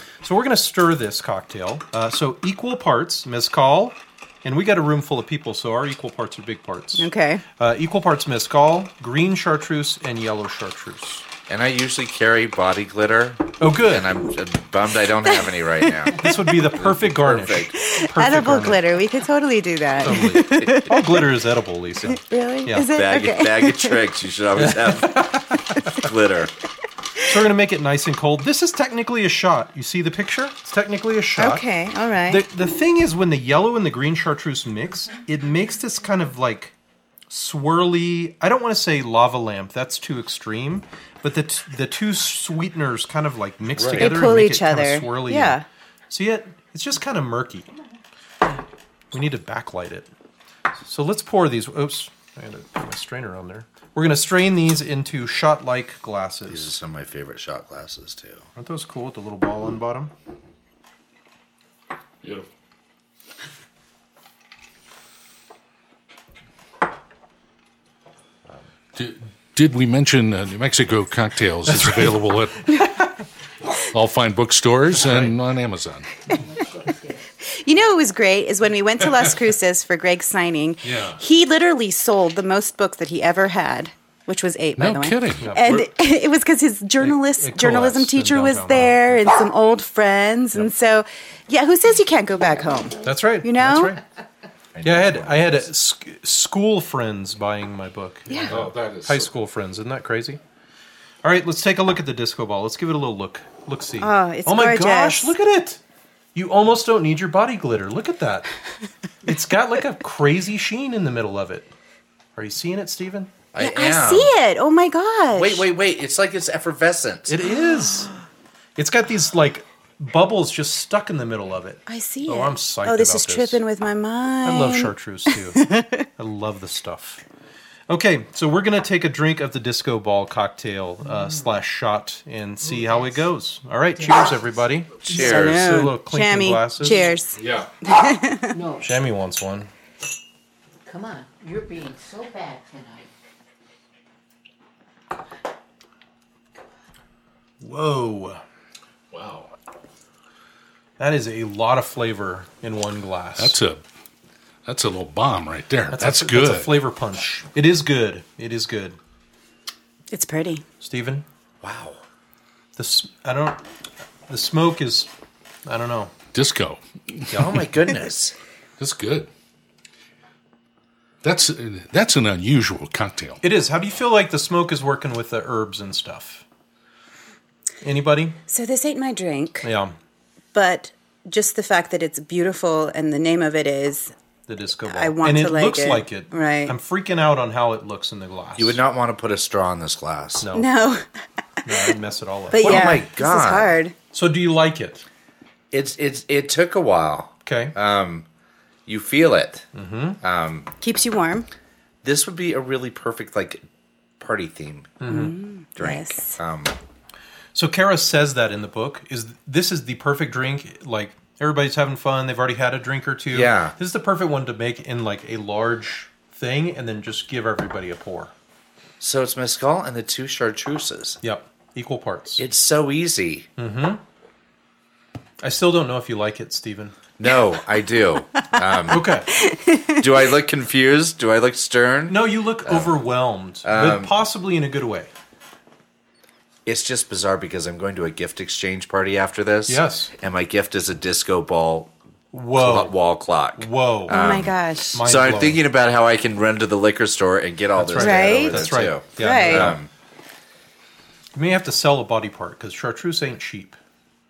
so we're gonna stir this cocktail. Uh, so equal parts mezcal, and we got a room full of people, so our equal parts are big parts. Okay. Uh, equal parts mezcal, green chartreuse, and yellow chartreuse. And I usually carry body glitter, Oh, good. and I'm I'm bummed I don't have any right now. this would be the perfect garnish. Perfect. Perfect Edible garnish. glitter. We could totally do that. Totally. All glitter is edible, Lisa. Really? Yeah. Is it? Bag, okay. bag of tricks. You should always have glitter. So we're gonna make it nice and cold. This is technically a shot. You see the picture? It's technically a shot. Okay. All right. The the thing is when the yellow and the green chartreuse mix, it makes this kind of like swirly. I don't want to say lava lamp. That's too extreme. But the t- the two sweeteners kind of like mix they together pull and make each it other. kind of swirly. Yeah. See it? It's just kind of murky. We need to backlight it. So let's pour these. Oops, I had to put my strainer on there. We're gonna strain these into shot-like glasses. These are some of my favorite shot glasses too. Aren't those cool with the little ball on bottom? Beautiful. Did, did we mention uh, New Mexico cocktails? It's available at all fine bookstores and on Amazon. You know what was great is when we went to Las Cruces for Greg's signing. Yeah. He literally sold the most books that he ever had, which was eight. by No the way. kidding. And it was because his journalist It- it journalism collapsed in teacher was downtown there and some old friends, and so yeah. Who says you can't go back home? That's right. You know? That's right. Yeah, I had I had a sc- school friends buying my book. Yeah. Oh, that is High so- school friends, isn't that crazy? All right, let's take a look at the disco ball. Let's give it a little look. Look, see. Oh, it's my gorgeous. gosh! Look at it. You almost don't need your body glitter. Look at that. it's got like a crazy sheen in the middle of it. Are you seeing it, Steven? I am. I see it. Oh my gosh! Wait, wait, wait! It's like it's effervescent. It is. It's got these like bubbles just stuck in the middle of it. I see Oh, it. I'm psyched Oh, this about is this. tripping with my mind. I love Um, chartreuse too. I love the stuff. Okay, so we're gonna take a drink of the disco ball cocktail uh, slash shot and see how it goes. All right, cheers, everybody. Cheers. Salute. a little clinking Jammy, glasses. Cheers. Yeah. No, Jamie wants one. come on. You're being so bad tonight. Whoa, Wow. that is a lot of flavor in one glass. That's a that's a little bomb right there. That's, a- good. That's a flavor punch. It is good. It is good. It's pretty. Steven, Wow. the s- I don't. The smoke is. I don't know. Disco. Oh my goodness. That's good. That's that's an unusual cocktail. It is. How do you feel like the smoke is working with the herbs and stuff? Anybody? So this ain't my drink, Yeah. but just the fact that it's beautiful and the name of it is the disco ball. I want and to it like looks it. like it. Right. I'm freaking out on how it looks in the glass. You would not want to put a straw in this glass. No, no, no. I'd mess it all up. But Oh yeah, my this is God. hard. so do you like it? It's it's it took a while. Um, Okay. You feel it. Hmm. Keeps you warm. This would be a really perfect like party theme Hmm. drink. Yes. Oh Um, so Kara says that in the book is this is the perfect drink like everybody's having fun, they've already had a drink or two. Yeah. This is the perfect one to make in like a large thing and then just give everybody a pour. so it's mezcal and the two chartreuses. Yep. Equal parts. It's so easy. Hmm. I still don't know if you like it, Steven. No, I do. Um, Okay. do I look confused? Do I look stern? No, you look Uh, overwhelmed, um, but possibly in a good way. It's just bizarre because I'm going to a gift exchange party after this. Yes. And my gift is a disco ball clo- Whoa. wall clock. Whoa. Uh-huh. oh my gosh. Mind So I'm blowing. thinking about how I can run to the liquor store and get all this. right. data Right? over That's there, right. too. Um, Yeah. Right. yeah. You may have to sell a body part because chartreuse ain't cheap.